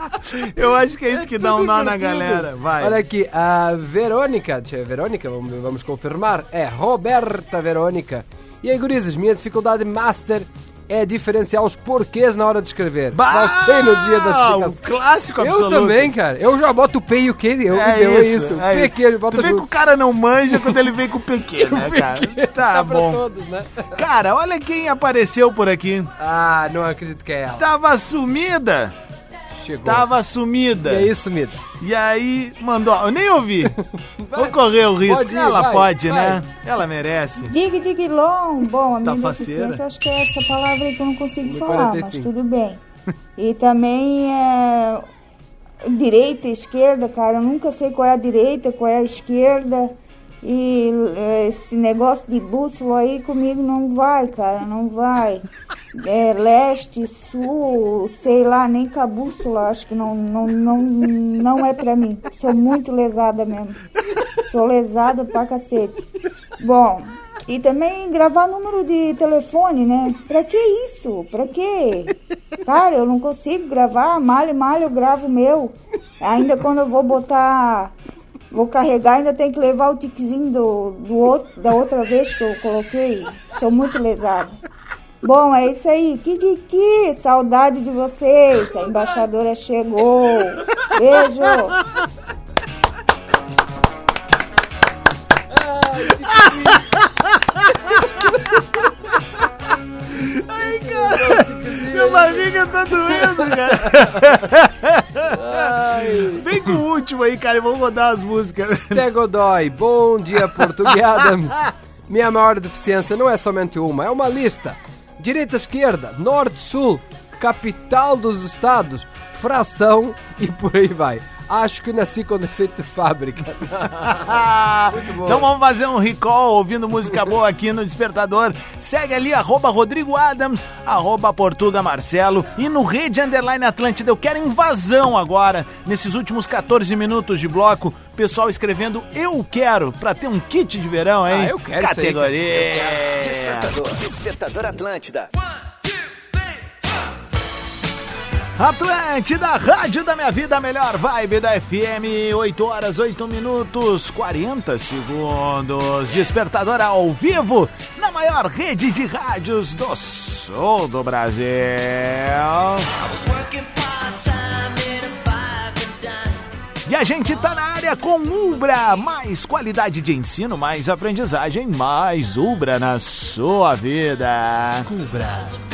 Eu acho que é isso que dá um nó na galera. Vai. Olha aqui, a Verônica, deixa eu ver, Verônica, vamos, vamos confirmar, é Roberta Verônica. E aí, gurizes, minha dificuldade master é diferenciar os porquês na hora de escrever. Bah! Faltei no dia da Um explicação. clássico Eu absoluto. também, cara. Eu já boto o P e o Q, eu É eu- é isso, isso. é P e isso. Q, ele bota Tu vê que o cara não manja quando ele vem com o PQ, né, cara? Tá Dá pra bom. todos, né? Cara, olha quem apareceu por aqui. Ah, não acredito que é ela. Tava sumida. Chegou. Tava E sumida. é isso, Mida. E aí, mandou. Eu nem ouvi. Vou correr o risco. Pode ir, Ela vai, pode, vai. né? Ela merece. Tá Dig, dig, long. Bom, a minha faceira. deficiência, acho que é essa palavra aí que eu não consigo Número falar, 45. mas tudo bem. E também é direita, esquerda, cara. Eu nunca sei qual é a direita, qual é a esquerda. E é, esse negócio de bússola aí comigo não vai, cara, não vai. É, leste, sul, sei lá, nem com a bússola, acho que não, não, não, não é pra mim. Sou muito lesada mesmo. Sou lesada pra cacete. Bom, e também gravar número de telefone, né? Pra que isso? Pra quê? Cara, eu não consigo gravar. Mal e mal eu gravo o meu. Ainda quando eu vou botar. Vou carregar, ainda tem que levar o tiquezinho do, do outro, da outra vez que eu coloquei. Sou muito lesada. Bom, é isso aí. Kikiki, saudade de vocês. A embaixadora chegou. Beijo. Minha barriga tá doendo, cara. Vem com o último aí, cara, e vamos rodar as músicas. Tegodói, bom dia, Português Adams. Minha maior deficiência não é somente uma, é uma lista. Direita, esquerda, norte, sul, capital dos estados, fração e por aí vai. Acho que nasci com defeito de fábrica. bom. então vamos fazer um recall ouvindo música boa aqui no Despertador. Segue ali, arroba Rodrigo Adams, arroba Portuga Marcelo e no Rede Underline Atlântida. Eu quero invasão agora, nesses últimos 14 minutos de bloco. Pessoal escrevendo Eu Quero, pra ter um kit de verão, hein? Ah, eu quero isso aí, Categoria. Despertador, Despertador Atlântida. Atlântida, Rádio da Minha Vida, a melhor vibe da FM, 8 horas, 8 minutos, 40 segundos. Despertador ao vivo, na maior rede de rádios do sul do Brasil. E a gente tá na área com Ubra, mais qualidade de ensino, mais aprendizagem, mais Ubra na sua vida.